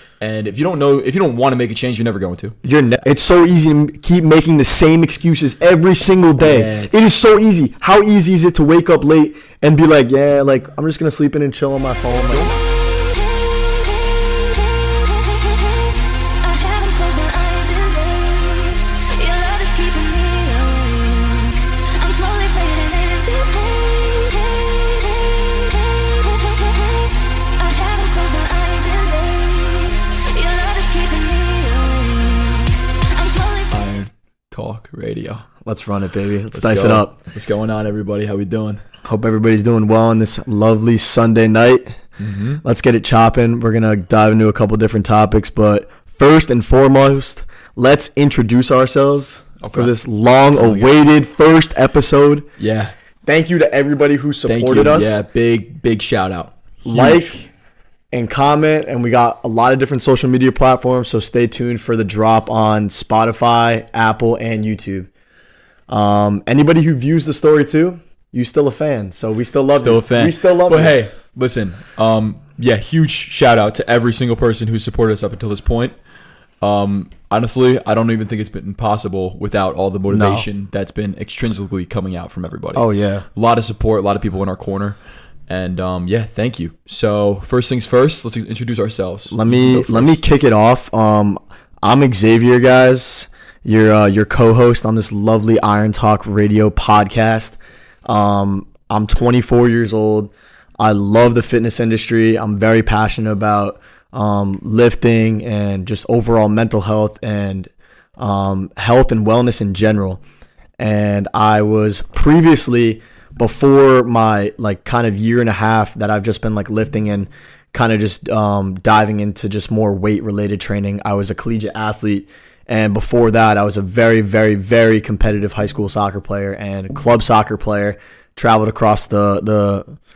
And if you don't know, if you don't want to make a change, you're never going to. You're ne- it's so easy to keep making the same excuses every single day. Yeah, it is so easy. How easy is it to wake up late and be like, yeah, like I'm just gonna sleep in and chill on my phone. Like, I haven't closed my eyes in days. Your love is keeping me awake. I'm slowly fading in this haze. I haven't closed my eyes in days. Your love is keeping me awake. I'm slowly. Iron Talk Radio. Let's run it, baby. Let's, Let's dice go. it up. What's going on, everybody? How we doing? Hope everybody's doing well on this lovely Sunday night. Mm-hmm. Let's get it chopping. We're gonna dive into a couple different topics, but first and foremost, let's introduce ourselves for Okay. this long-awaited first episode. Yeah. Thank you to everybody who Thank supported you. us. Yeah. Big big shout out. Huge. like and comment and we got a lot of different social media platforms so stay tuned for the drop on spotify apple and youtube um, anybody who views the story too you still a fan so we still love still you a fan. we still love But you hey, listen. Um, yeah, huge shout out to every single person who supported us up until this point. Um, honestly, I don't even think it's been possible without all the motivation that's been extrinsically coming out from everybody. oh yeah a lot of support, a lot of people in our corner, and um, yeah, thank you. So first things first, let's introduce ourselves. let me Go let me kick it off um, i'm xavier guys your uh, your co-host on this lovely iron talk radio podcast um, i'm 24 years old i love the fitness industry i'm very passionate about um, lifting and just overall mental health and um, health and wellness in general and I was previously before my like kind of year and a half that I've just been like lifting and kind of just um, diving into just more weight related training. I was a collegiate athlete, and before that, I was a very, very, very competitive high school soccer player and club soccer player. Traveled across the the